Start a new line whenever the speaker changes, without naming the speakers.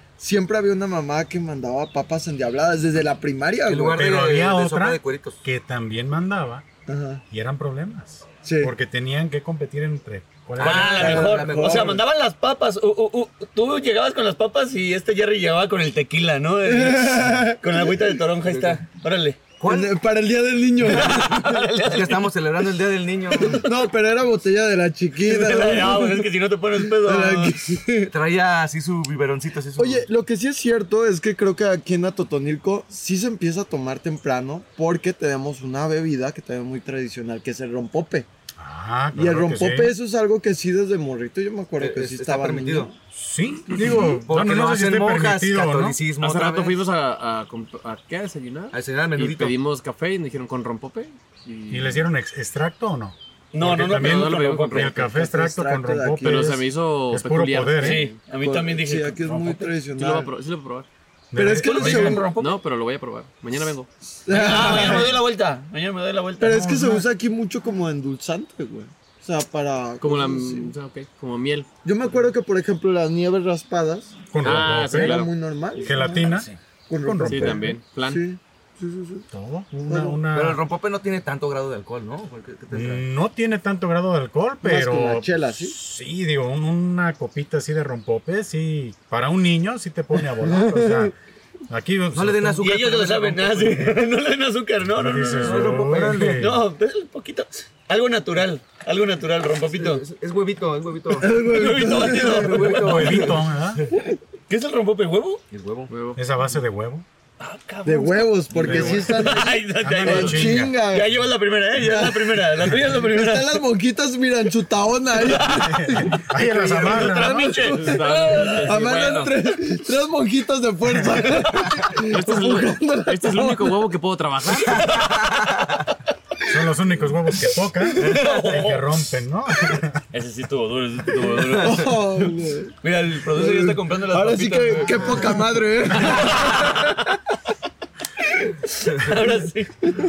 siempre había una mamá que mandaba papas endiabladas desde la primaria,
En lugar
güey.
de,
Pero
de,
había
sopa
otra
de cueritos.
que también mandaba
Ajá.
y eran problemas.
Sí.
Porque tenían que competir entre. ¿Cuál era?
Ah, la
la
mejor.
mejor.
O sea, mandaban las papas. Uh, uh, uh, Tú llegabas con las papas y este Jerry llegaba con el tequila, ¿no? Eh, con la agüita de toronja, ahí está. Órale.
¿Cuál?
En- Para el día del niño.
Es que estamos celebrando el Día del Niño.
no, pero era botella de la chiquita. ¿no?
No, pues es que si no te pones pedo.
De la que-
Traía así su biberoncito, así su...
Oye, lo que sí es cierto es que creo que aquí en Atotonilco sí se empieza a tomar temprano porque tenemos una bebida que también es muy tradicional, que es el rompope.
Ah,
y el
claro que sí.
rompope eso es algo que sí desde morrito yo me acuerdo
Eh,
que
es-
sí
está
estaba
permitido.
niño.
Sí, digo,
Porque
bueno,
lo
no sé si
hacen
esté
monjas,
permitido, ¿no?
catolicismo.
Hace
otra
rato
vez.
fuimos a, a, comp- a, ¿qué? a desayunar.
Al cenar
Y
menudito.
pedimos café y nos dijeron con rompope.
¿Y les dieron ex- extracto o no?
No,
Porque
no, no,
también
pero no lo veo con
ni el
rompope.
café extracto con
Extracto de
rompope.
aquí
Pero
es-
se me hizo
es puro
peculiar.
poder, ¿eh?
Sí, a mí también dije.
Sí, aquí es muy
rompope.
Sí lo, voy a
tradicional.
probar, sí lo voy a probar.
Pero es que
¿Lo
los
dije con
según-
rompope?
No, pero lo voy a probar. Mañana vengo.
Ah, mañana me doy la vuelta. Mañana me doy la vuelta.
Pero es que se usa aquí mucho como endulzante, güey. O sea, para...
Como la.
cosas así.
o sea, ok, Como miel.
Yo me acuerdo que, por ejemplo, las nieves raspadas
Con
Ah,
rompope,
sí,
era
claro.
muy normal.
gelatina, con
Sí,
rompope.
también. Plan.
Sí, sí, sí. sí.
Todo. Una,
Pero-
una- Mm.
Pero el rompope no tiene tanto grado de alcohol, ¿no? ¿Qué- qué tendrá?
No tiene tanto grado de alcohol,
Más
pero.
que la chela, ¿sí?
digo, un- una copita así de rompope, sí. Para un niño, sí te pone a volar. o sea, aquí.
No le den
Y
azúcar.
ellos lo saben, nada, sí. no le den azúcar, no, no, no.
Dices,
No, no, rompope.
órale.
no, pero un poquito. Algo natural, algo natural, rompopito.
Es, es huevito, es huevito.
Huevito batido.
Huevito, ¿verdad?
¿Qué es el rompope huevo?
Es huevo.
Huevo.
Esa base de huevo.
Ah, cabrón.
De Ah, huevos, porque
De
sí
huevos.
están...
Ay, ya, ya,
Ándale,
en
ya.
chinga.
chinga.
Ya llevas la primera, ¿eh? Ya la primera. La tuya es la primera.
Están las monjitas, mira, en chutaona. ahí.
Ahí en las amarras. ¿no?
Trasmiche.
Amaran
Bueno,
tres, tres monjitas de fuerza.
Este es, el, este es el único huevo que puedo trabajar.
Son los únicos huevos que tocan y que rompen, ¿no?
Ese sí tuvo duro, ese sí tuvo duro.
Oh, güey.
Mira, el productor ya está comprando las
Ahora sí
papitas,
que
güey.
qué poca madre, ¿eh?
Ahora sí.